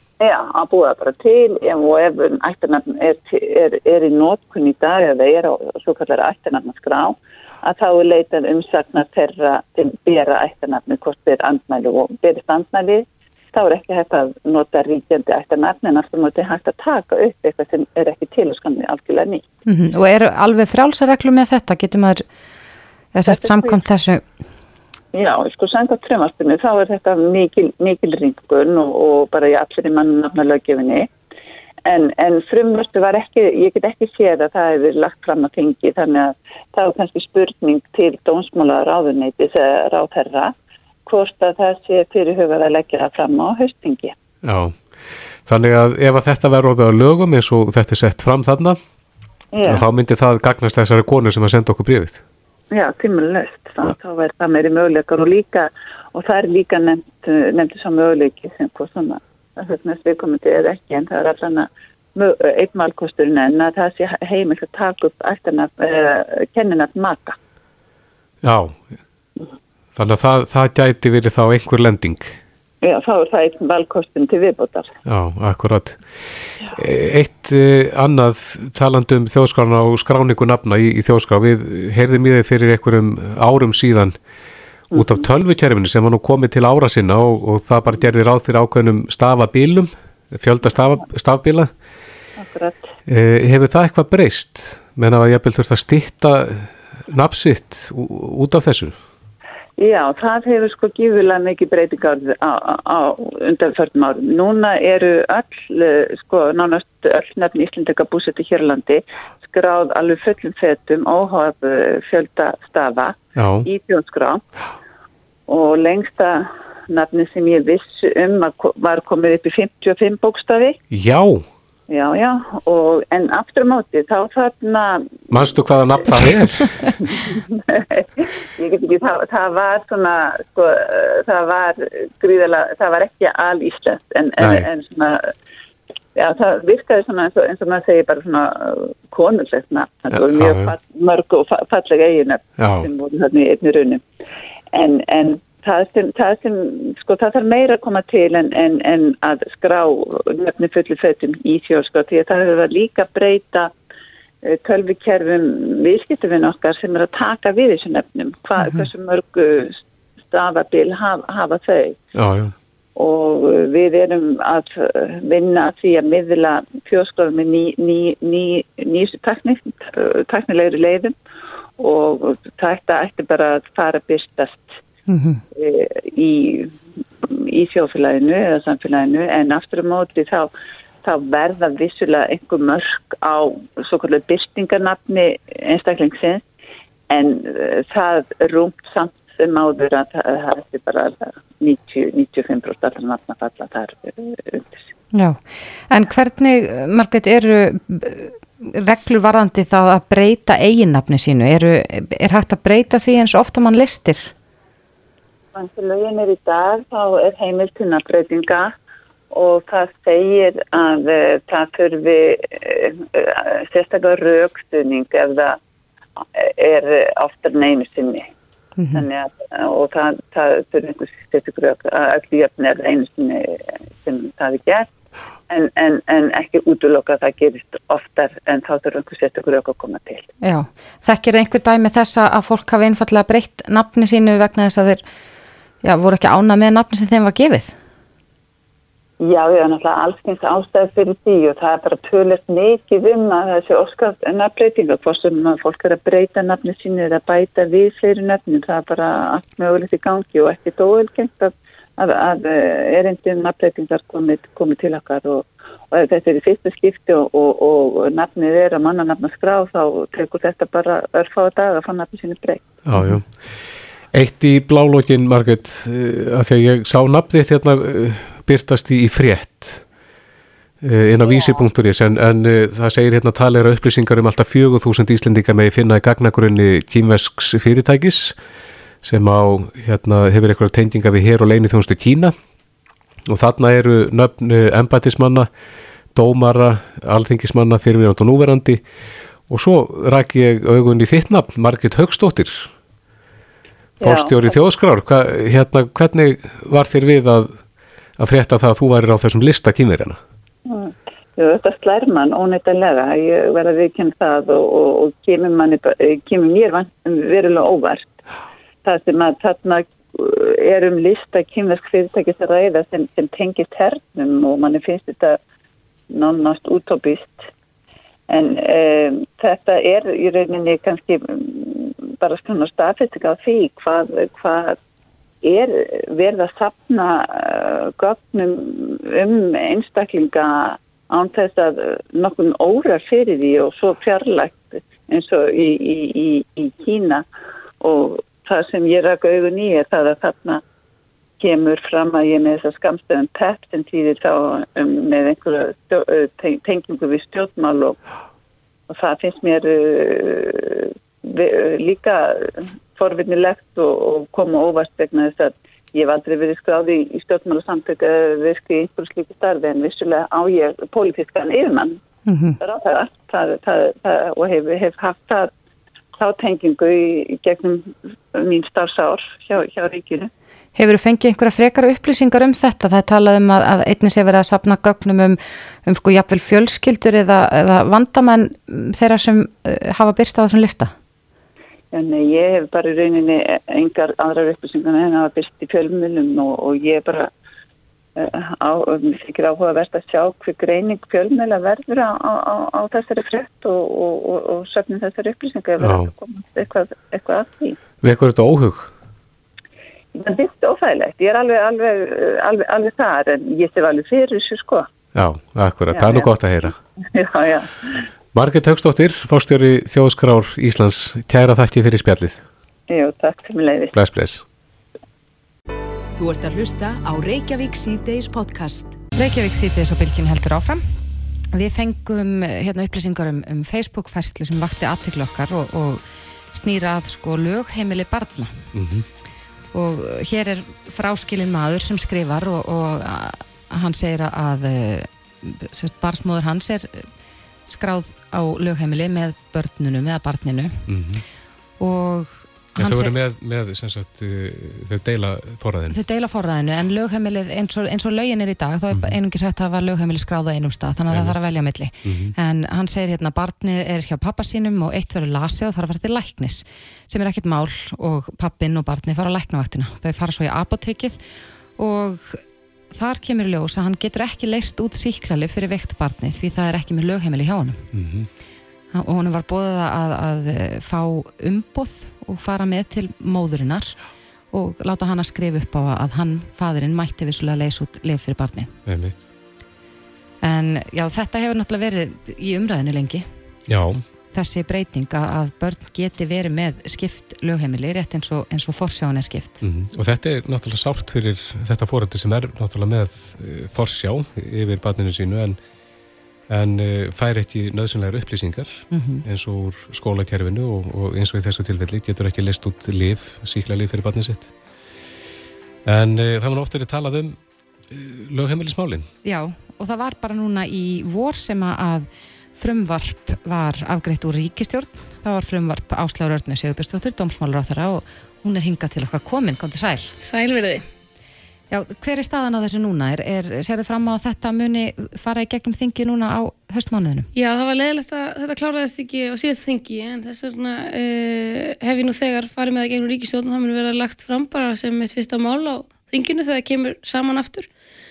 Já, að búa það bara til. Ef- og ef ættanafn er, er, er í nótkun í dag eða er á svo kallar ættanafnaskrá að þá er leitað umsagnar þeirra til bera ættanafni hvort er andmæli og berist andmæli þá er ekki hægt að nota ríkjandi ættanafni en aftur móti hægt að taka upp eitthvað sem er ekki til og skamni algjörlega nýtt. Mm Og eru alveg frjálsareglu með þetta? Getur maður, þess að Þetta er samkvæmt þessu, Já, sko samkvæmt frumvarpinu þá er þetta mikil, mikil ringun og, og bara í allir í mannafna löggefinni en, en frumvarpi var ekki, ég get ekki séð að það hefur lagt fram að þingi þannig að það er kannski spurning til dónsmála ráðuneytis eða ráðherra hvort að það sé fyrirhugað að leggja það fram á haustingi. Já. Þannig að ef að þetta verður orðið á lögum eins og þetta er sett fram þarna, þá myndi það gagnast þessari konu sem að senda okkur brefið. já tímulegst, þá, þá er það meiri möguleikar og líka, og það er líka nefnt, nefnt svo möguleiki sem hvað svona, það er næst viðkomandi eða ekki en það er allan að einn valkosturinn en að það sé heimilt að taka upp að uh, kenninat maka. Já. Þannig að það, það gæti verið þá einhver lending. Já, þá er það einn valkosturinn til viðbótar. Já, akkurat. Eitt uh, annað talandum þjóðskrána og skráningu nafna í, í þjóðskrá. Við heyrðum í þeir fyrir einhverjum árum síðan út af tölvukerfinu sem var nú komið til ára sinna og, og það bara gerði ráð fyrir ákveðnum stafabílum, fjölda stafbíla. Akkurat. Uh, hefur það eitthvað breyst? Menna að ég vil þurft að stitta nafsitt út af þessu? Já, það hefur sko gífulega mikið breytingar á, á, undanförnum árum. Núna eru öll, eh, sko, nánast öll nefn Íslendika búsetti hérlandi skráð alveg fullum fetum óhaf fjölda stafa Já, í þjóðskrá og lengsta nafni sem ég viss um var komið upp í 55 bókstafi. já. Já, já, og en aftur á móti þá þarna Manstu hvaða nafn það er? ég get ekki, það, það var svona, sko, uh, það var gríðalega, það var ekki al íslenskt en, en, en svona, já, það virkaði svona eins og, eins og maður segir bara svona uh, konulegt nafn, það voru mjög mörg og fa- fallega eiginöfn sem voru þarna í einni runum. En, en það sem, það sem, sko, það þarf meira að koma til en, en, en að skrá nöfni fullu fötum í þjóðskrá því að það hefur líka breyta eh, tölvikerfum viðskiptufinn okkar sem er að taka við þessu nefnum. Hva, Hversu mörgu stafabil hafa, hafa þau? Já, já. og við erum að vinna því að miðla þjóðskráður með ný, ný, ný, nýstu taknilegri leiðum og þetta ætti bara að fara byrstast mm -hmm. í, í sjófélaginu eða samfélaginu en aftur á móti þá, þá verða vissulega einhver mörg á svo kallar byrstingarnafni einstaklingsins en það rúmt samt sem áður að það er bara 90-95% allra nafna falla þar undir sig. Já, en hvernig, Margret, eru reglur varðandi það að breyta eiginnafni sínu? Eru, er hægt að breyta því eins ofta mann listir? Þannig að lögin er í dag, þá er heimiltuna breytinga og það segir að uh, það þurfi uh, sérstaklega raukstuðning ef það er oftar neinu sinni. Mm -hmm. Þannig að, og það, það fyrir einhvers sérstaklega að allir jöfn er einu sem, sem það er gert en, en, en ekki útloka að það gerist oftar en þá þurfur einhvers sérstaklega að koma til. Já, þekkir einhver dæmi þess að fólk hafi einfallega breytt nafni sínu vegna þess að þeir já, voru ekki ána með nafni sem þeim var gefið? Já, er náttúrulega allskyns ástæði fyrir því og það er bara tölert mikið um að þessi óskast nafnbreytinga, hvort sem fólk er að breyta nafni sínu eða bæta við fleiri nafnum, það er bara allt mögulegt í gangi og ekkert óvelkengt að, að, að erindin nafnbreytingar komið, komið til okkar og, og þetta er í fyrsta skipti og, og, og nafnið er að manna nafna skrá þá tekur þetta bara örfáða dag að fá nafni sínu breytt. Já, já. Eitt í blálógin, Marget, eh, að því að ég sá nafnið hérna eh, byrtast í frétt eh, inn á vísi.is en, en það segir hérna talera upplýsingar um alltaf 4000 íslendinga með finna í gagnagrunni kýmvesks fyrirtækis sem á hérna hefur eitthvað tendinga við hér og leini þjónustu Kína. Og þarna eru nöfn embætismanna, dómara, alþingismanna, fyrirverand og núverandi. Og svo ræk ég augun í þitt nafn, Margit Högstóttir fórstjóri þjóðskrár Hva, hérna, hvernig var þér við að, að frétta það að þú væri á þessum lista kýmverjana? Mm. Jú, þetta slær mann óneittalega ég verði að viðkynna það og, og, og kemur, manni, kemur mér verulega óvart það sem að þarna uh, er um lista kýmversk fyrirtækis að ræða sem, sem tengist hernum og manni finnst þetta nánast útópist en um, þetta er í rauninni kannski bara svona staðfestik á því hvað, hvað er verið að sapna uh, gögnum um einstaklinga án þess að nokkur óra fyrir því og svo fjarlægt eins og í, í, í, í Kína. Og það sem ég rækka augun í er það að þarna kemur fram að ég með þess að skamstöðum PEP sem týðir þá um, með einhverju uh, tengingu við stjórnmál og, og það finnst mér uh, líka forvinnilegt og, og koma óvast vegna þess að ég hef aldrei verið skráði í stjórnmála samtök að virka í einhverju slíku starfi en vissulega á ég pólitískan yfirmann mm -hmm. það, það, það, og hef, hef haft það þá tengingu í, í gegnum mín starfsár hjá, hjá ríkinu. Hefur þú fengið einhverja frekara upplýsingar um þetta? Það er talað um að, að einnig sé verið að sapna gögnum um, um sko jafnvel fjölskyldur eða, eða vandamenn þeirra sem uh, hafa byrst á þessum lista? En ég hef bara í rauninni engar aðrar upplýsingar en það var byrst í fjölmjölum og, og ég er bara uh, á, þykir áhuga verðt að sjá hver greining fjölmjöla verður á, á, á þessari frett og, og, og söfnum þessari upplýsingar eða verður að eitthvað, eitthvað að því. Vekur þetta óhug? Það byrst ofæðilegt. Ég er alveg, alveg, alveg, alveg þar en ég sé alveg fyrir þessu sko. Já, akkurat. Það er nú gott að heyra. Já, já. Margit Högstóttir, fórstjóri Þjóðskrár Íslands, kæra þætti fyrir spjallið. Jú, takk fyrir leiði. Bless, bless. Þú ert að hlusta á Reykjavík C-Days podcast. Reykjavík C-Days og bylgin heldur áfram. Við fengum hérna upplýsingar um, um Facebook-færslu sem vakti aðteglu okkar og, og snýra að sko lögheimili barna. Mm -hmm. Og hér er fráskilin maður sem skrifar og, og hann segir að barsmóður hans er skráð á lögheimili með börnunum eða barninu mm -hmm. og þau eru með, með sagt, uh, þau deila forræðinu? Þau deila forræðinu en lögheimilið eins og, eins og lögin er í dag þá er mm -hmm. einungi sagt að lögheimilið skráða einum stað þannig að Einmitt. það þarf að velja milli mm -hmm. en hann segir hérna barnið er hjá pappa sínum og eitt verður lasi og þarf að fara til læknis sem er ekkit mál og pappin og barnið fara á læknavaktina þau fara svo í apotekið og þar kemur ljós að hann getur ekki leist út síklali fyrir veikt barni því það er ekki með lögheimili hjá honum Mhm. og honum var bóðið að, að eh, fá umboð og fara með til móðurinnar og láta hann að skrifa upp á að hann, faðurinn, mætti vissulega leys út lif fyrir barni Einmitt. en já, þetta hefur náttúrulega verið í umræðinu lengi Já, þessi breyting að, börn geti verið með skipt lögheimili rétt eins og, og forsjáin er skipt mhm. og þetta er náttúrulega sárt fyrir þetta fóröldur sem er náttúrulega með uh, forsjá yfir barninu sínu en, en uh, fær ekki nöðsynlegar upplýsingar mm eins og úr skólakerfinu og, og eins og í þessu tilfelli getur ekki list út lif, síkla lif fyrir barnið sitt. En uh, það var oft verið talað um uh, lögheimilismálin. Já, og það var bara núna í vor sem að frumvarp var afgreitt úr ríkistjórn það var frumvarp Áslaur Örnir Sigurbjörnsdóttir dómsmálur á þeirra og hún er hingað til okkar komin, kom til sæl Sælverði. Já, hver er staðan á þessu núna? Er, er, Serðu fram á þetta muni fara í gegnum þingi núna á höstmánuðinu? Já, það var leðilegt að þetta kláraðist ekki á síðast þingi en þess vegna uh, hef ég nú þegar farið með það gegnum ríkistjórn og það mun vera lagt fram bara sem mitt fyrsta mál á þinginu þegar það kemur saman aftur.